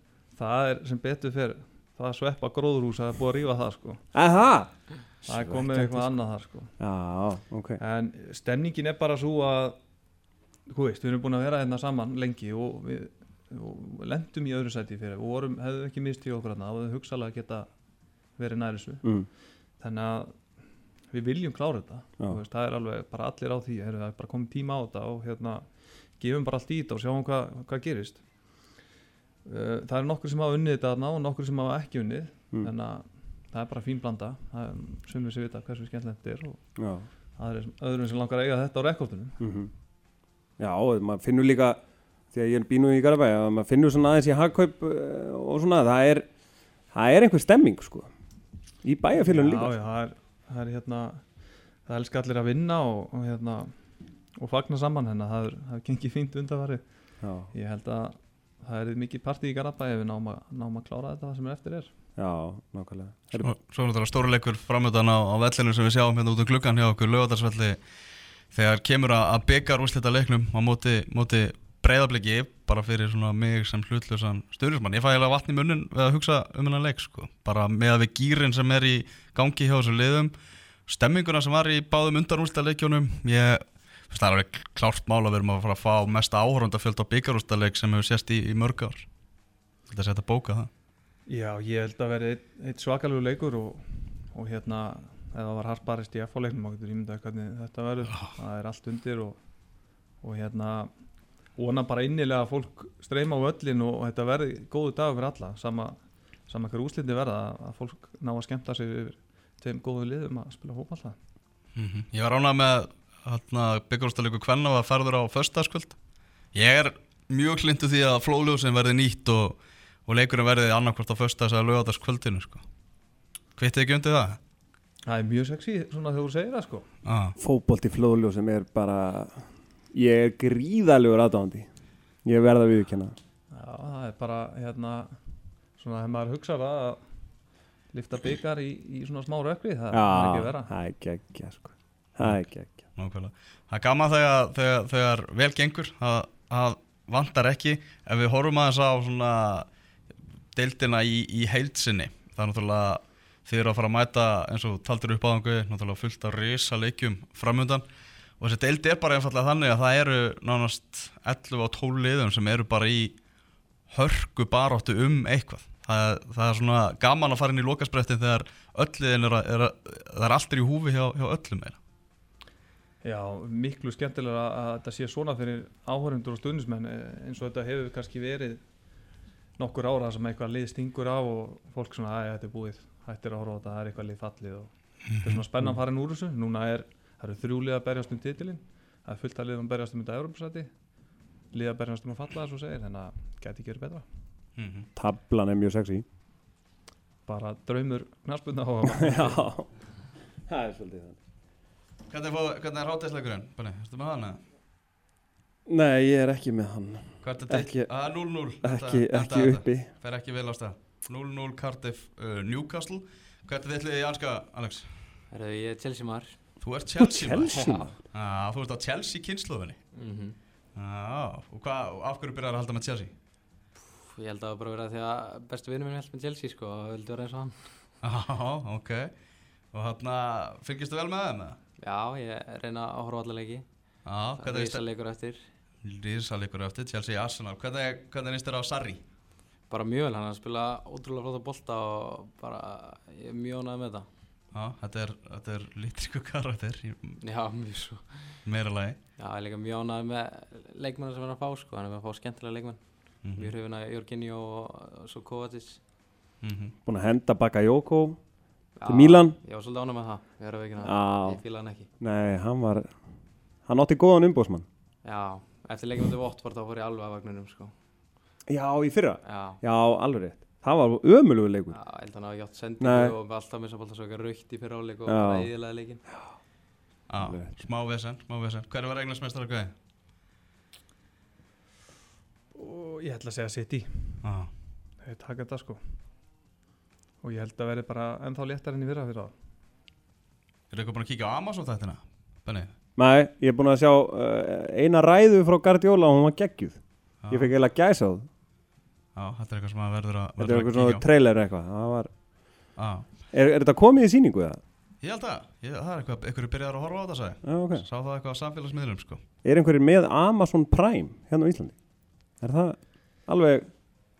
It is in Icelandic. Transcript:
Það er sem betur fyrir Það er sveppa gróðurhús að það er búið að rífa það sko. Aha! Það er komið eitthvað annað þar sko. Já, ok. En stemningin er bara svo að Þú veist, við erum búin að vera hérna saman lengi og við og lendum í öðru sæti fyrir við vorum, hefðu ekki mist í okkur hérna og við hugsalega geta verið nær þessu. Mm. þannig að við viljum klára þetta. Veist, það er alveg bara allir á því. Það er bara komið tíma á þetta og hérna gefum bara allt í þetta og sjáum hvað, hvað gerist. Uh, það er nokkur sem hafa unnið þetta þarna og nokkur sem hafa ekki unnið. Mm. þannig að það er bara fín blanda. Það er sumir sem vita hversu skemmtilegt þetta er og aðrir, öðrum sem langar að eiga þetta á rekordunum. Mm Já, maður finnur líka því að ég er bínu í Garabæ að maður finnur svona aðeins í hagkaup uh, og svona, það er það er einhver stemming, sko. Í bæjarfélun líka. já, já, það, er, það er hérna það elskar allir að vinna og, og hérna og fagna saman hennar, það er, það er gengið fínt undarfarið Já, ég held að það er mikið partí í Garabæ ef við náum að, náum að klára þetta það sem er eftir er. Já, nákvæmlega. Svo, er þetta stóruleikur framöndan á, á vellinu sem við sjáum hérna út um gluggan hjá okkur lögadarsvelli þegar kemur að, byggar úrslita leiknum á móti, móti breyðabliki bara fyrir svona mig sem hlutlösan stjórnismann. Ég fæ alveg vatn í munnin við að hugsa um hennan leik sko. Bara með að við gýrin sem er í gangi hjá þessum liðum stemminguna sem var í báðum undan úrslita leikjónum ég veist, það alveg klárt mál að við erum að fara að fá mesta áhörundafjöld á byggarúrslita leik sem hefur sést í, í mörg ár. Þetta setja bóka það. Já, ég held að vera eitt, svakalegu leikur og, og hérna ef það var harparist í F-leiknum þá getur ímyndað hvernig þetta verður. Það er allt undir og, og hérna vona bara innilega að fólk streyma á öllin og, og þetta verði góðu dag fyrir alla. Sama, sama hver úslindi verða að, að fólk ná að skemmta sig yfir tveim góðu liðum að spila hópallað Mm Ég var ánað með hérna, byggjárústalegur Kvenna var ferður á föstaskvöld Ég er mjög hlindu því að flóljósin verði nýtt og, og leikurinn verði annarkvort á föstas eða lögadagskvöldinu sko. Kvittið ekki undir það? Það er mjög sexy svona þegar þú segir það sko Ah. Fótbolt í flóðljó sem er bara ég er gríðalegur aðdáðandi ég verða að viðurkenna það. Já, það er bara hérna svona þegar maður hugsa það að lifta byggar í, í svona smá rökkvi það er ekki Já, vera það er geggja sko. það er geggja Nákvæmlega. Það er gaman þegar, þegar, þegar vel gengur að, að vantar ekki ef við horfum aðeins á svona deildina í, í heilsinni það er náttúrulega þið eru að fara að mæta eins og taldir upp áðangu náttúrulega fullt af risa leikjum framöndan og þessi deildi er bara einfallega þannig að það eru nánast 11 á 12 liðum sem eru bara í hörku baráttu um eitthvað. Það, það er svona gaman að fara inn í lokasprettin þegar öll liðin er, að, er að, það er allt er í húfi hjá, hjá öllum meira. Já, miklu skemmtilega að þetta sé svona fyrir áhörundur og stundismenn eh, eins og þetta hefur kannski verið nokkur ára sem eitthvað lið stingur af og fólk svona, að þetta er búið hættir að horfa á þetta, það er eitthvað lið fallið og þetta er svona spennan farin úr þessu. Núna er, það eru þrjú lið að berjast um titilin það er fullt að liðum að berjast um þetta Európsæti lið að berjast um að falla svo segir, þannig að geti ekki verið betra. Mm -hmm. tablan er mjög sexy. Bara draumur knarspundna og Já, það er svolítið þannig. Hvernig, er hátæðsleikurinn? Benni, erstu með hann eða? Nei, ég er ekki með hann. Hvert er? Ekki- Ah, 0-0 ekki, Þetta- ekki þetta- uppi. Fer ekki vel á stað 0-0 Cardiff uh, Newcastle Hvert er þitt liðið í anska, Alex? Herðu, ég er Chelsea maður Þú ert Chelsea maður. Chelsea maður. ah, Þú ert á Chelsea kynnslóðinni mm ah, Og hvað, af hverju byrjar að halda með Chelsea? Ég held að það var bara vera því að bestu vinnu minn held með Chelsea sko og vildi vera eins og hann ah, ok Og hann fylgistu vel með þeim? eða? Já, ég reyna að horfa allar leiki ah, Það Hvernig er er leikur eftir Rísa leikur eftir Chelsea Arsenal Hvernig, hvernig er þér á Sarri? Bara mjög vel, hann er að spila ótrúlega flóta bolta og bara ég er mjög ánægð með þetta. Já, þetta er, þetta er lítriku karakter í Já, mjög svo. meira lagi Já, ég er líka mjög ánægð með leikmanna sem hann er að fá, sko, hann er að fá skemmtilega leikmann. mm Mjög hrifin að Jorginho og, og svo Kovacic. búin að henda Bakayoko Já, til Milan Ég var svolítið ánægð með það, ég er að veikina það. Já, Ég fíla hann ekki. nei, hann var hann átti góðan umbóðsmann Já, eftir leikmann til Votvort þá fór ég alveg að vagninum, sko. Já, í fyrra? Já, Já, alveg rétt. Það var ömulugur leikur. Já, hann að Nei. sendingu og alltaf með svo eitthvað raukt í fyrra áleik og eðilega leikinn. Já, smá vesen, smá vesen. Hver var englansmestar að gæði? og ég ætla að segja City. Já, þeir taka þetta sko. Og ég held að verði bara ennþá léttar enn í fyrra fyrir það. Er eitthvað búin að kíkja á Amazon þættina? Benni? Nei, ég er búin að sjá uh, eina ræðu frá Guardiola og hún var geggjuð. Já, Ég fekk eiginlega gæsa á það Já, þetta er eitthvað sem að verður að, Þetta er eitthvað að svona trailer eitthvað Það var, er, er þetta komið í síningu eða? ég held að, ég, það er eitthvað, eitthvað byrjaður að horfa á þetta sagði Já, ok Sá það eitthvað á samfélagsmiðlum sko Er einhverjir með Amazon Prime hérna á Íslandi? Er það alveg